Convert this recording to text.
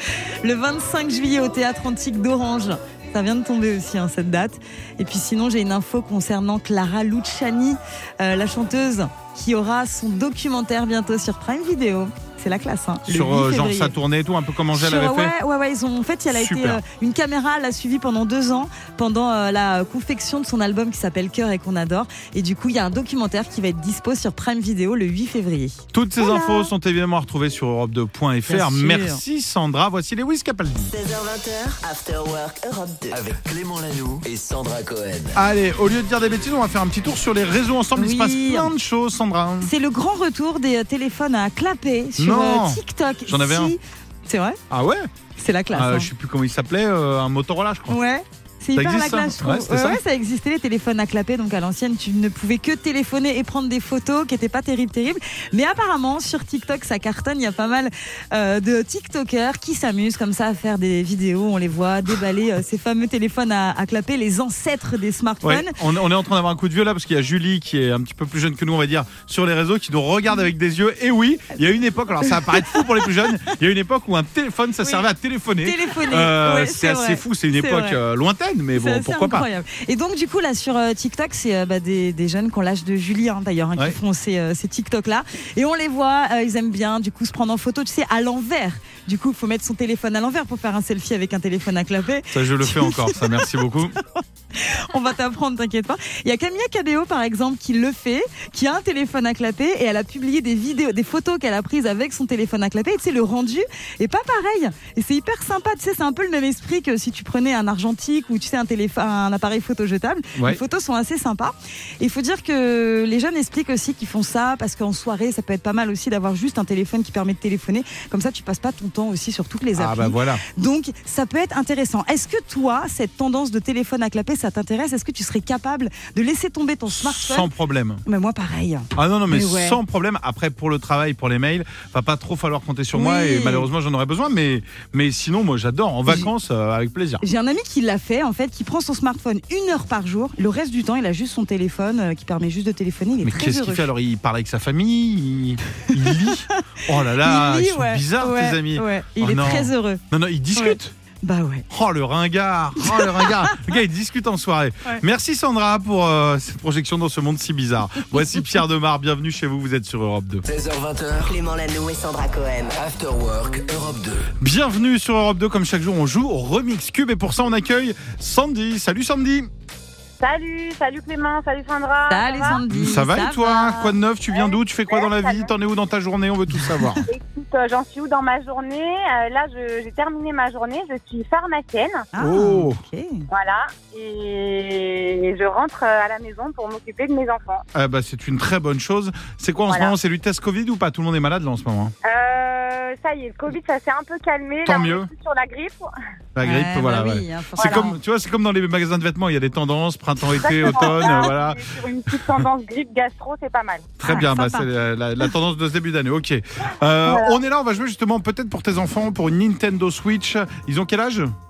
le 25 juillet au Théâtre Antique d'Orange. Ça vient de tomber aussi hein, cette date. Et puis sinon, j'ai une info concernant Clara Luciani, euh, la chanteuse qui aura son documentaire bientôt sur Prime Video. C'est la classe. Hein, le Sur 8 euh, genre février. sa tournée et tout, un peu comme Angèle Sur- avait fait. ouais, ouais, ouais, ils ont, en fait, elle a été, Super. euh, une caméra l'a suivi pendant deux ans, pendant euh, la euh, confection de son album qui s'appelle Cœur et qu'on adore. Et du coup, il y a un documentaire qui va être dispo sur Prime Video le 8 février. Toutes ces infos sont évidemment retrouvées sur europe2.fr. Bien sûr. Merci Sandra. Voici les Wiz Capaldi. 16h20h, After Work Europe 2. avec Clément Lanoux et Sandra Cohen. Allez, au lieu de dire des bêtises, on va faire un petit tour sur les réseaux ensemble. Il se Oui. passe plein de choses, Sandra. C'est le grand retour des euh, téléphones à clapper sur Non. euh, TikTok. J'en avais Si. un. C'est vrai Ah ouais C'est la classe. Euh, hein. Je sais plus comment il s'appelait, euh, un Motorola, je crois. Ouais. C'est Ça hyper la existe, ça classe, je Ouais, trouve. c'était ça ouais, ça existait, les téléphones à clapet. Donc à l'ancienne, tu ne pouvais que téléphoner et prendre des photos qui n'étaient pas terribles, terribles. Mais apparemment, sur TikTok, ça cartonne. Il y a pas mal euh, de TikTokers qui s'amusent comme ça à faire des vidéos. On les voit déballer euh, ces fameux téléphones à, à clapet, les ancêtres des Ouais, smartphones. on, on est en train d'avoir un coup de vieux là parce qu'il y a Julie qui est un petit peu plus jeune que nous, on va dire, sur les réseaux qui nous regarde avec des yeux. Et oui, il y a une époque, alors ça va paraître fou pour les plus jeunes, il y a une époque où un téléphone ça Oui. servait à téléphoner. Téléphoner. Euh, Ouais, c'est assez vrai. fou, c'est une C'est époque vrai. euh, lointaine, Ukraine, mais C'est bon, assez pourquoi pas incroyable. Et donc, du coup, là, sur euh, TikTok, c'est euh, bah, des, des jeunes qui ont l'âge de Julie, hein, d'ailleurs, hein, Ouais. qui font ces, euh, ces TikTok-là. Et on les voit, euh, ils aiment bien, du coup, se prendre en photo, tu sais, à l'envers. Du coup, il faut mettre son téléphone à l'envers pour faire un selfie avec un téléphone à clapet. Ça, je le fais encore, ça, merci beaucoup. On va t'apprendre, t'inquiète pas. Il y a Camilla Cabello, par exemple, qui le fait, qui a un téléphone à clapet et elle a publié des vidéos, des photos qu'elle a prises avec son téléphone à clapet. Et tu sais, le rendu est pas pareil. Et c'est hyper sympa. Tu sais, c'est un peu le même esprit que si tu prenais un argentique ou tu sais, un, téléphone, un appareil photo jetable. Ouais. Les photos sont assez sympas. Et il faut dire que les jeunes expliquent aussi qu'ils font ça parce qu'en soirée, ça peut être pas mal aussi d'avoir juste un téléphone qui permet de téléphoner. Comme ça, tu passes pas ton temps aussi sur toutes les applis. Ah bah voilà. Donc, ça peut être intéressant. Est-ce que toi, cette tendance de téléphone à clapet, ça t'intéresse Est-ce que tu serais capable de laisser tomber ton smartphone Sans problème. Mais moi, pareil. Ah non, non, mais, Mais ouais. sans problème. Après, pour le travail, pour les mails, va pas trop falloir compter sur moi Oui. et malheureusement, j'en aurais besoin. Mais, mais sinon, moi, j'adore. En vacances, euh, avec plaisir. J'ai un ami qui l'a fait, en fait, qui prend son smartphone une heure par jour. Le reste du temps, il a juste son téléphone euh, qui permet juste de téléphoner. Il est Mais très qu'est-ce heureux. qu'il fait alors Il parle avec sa famille, il, il lit. Oh là là, Il lit, ils sont ouais, bizarres ouais, tes amis. ouais. Il Oh est non. très heureux. Non non, ils discutent. Bah ouais. Oh le ringard, oh le ringard. le gars, ils discutent en soirée. Ouais. Merci Sandra pour euh, cette projection dans ce monde si bizarre. Voici Pierre Demar, bienvenue chez vous. Vous êtes sur Europe 2. 16h20h, Clément Lanoux et Sandra Cohen. After Work Europe 2. Bienvenue sur Europe 2. Comme chaque jour, on joue au Remix Cube et pour ça, on accueille Sandy. Salut Sandy. Salut, salut Clément, salut Sandra. Salut Ça va Sandy. Ça va et toi va. Quoi de neuf Tu viens d'où Tu fais quoi dans la ça vie va. T'en es où dans ta journée On veut tout savoir. Écoute, euh, j'en suis où dans ma journée Euh, Là, je- j'ai terminé ma journée, je suis pharmacienne, Ah, Oh. ok. voilà, et je rentre euh, à la maison pour m'occuper de mes enfants. Ah bah, c'est une très bonne chose. C'est quoi en ce Voilà. moment C'est du test Covid ou pas Tout le monde est malade là en ce moment. hein Euh, ça y est, le Covid, ça s'est un peu calmé. Tant là, on est mieux. plus sur la grippe. La grippe, Ouais, voilà. bah ouais. oui, hein, C'est forcément. comme, tu vois, c'est comme dans les magasins de vêtements, il y a des tendances, printemps, été, Exactement. automne, Là, euh, voilà. on est Sur une petite tendance grippe gastro, c'est pas mal. Très Ah, bien, bah, sympa. c'est la, la- la tendance de ce début d'année. Ok. Euh, On est là, on va jouer justement peut-être pour tes enfants pour une Nintendo Switch. Ils ont quel âge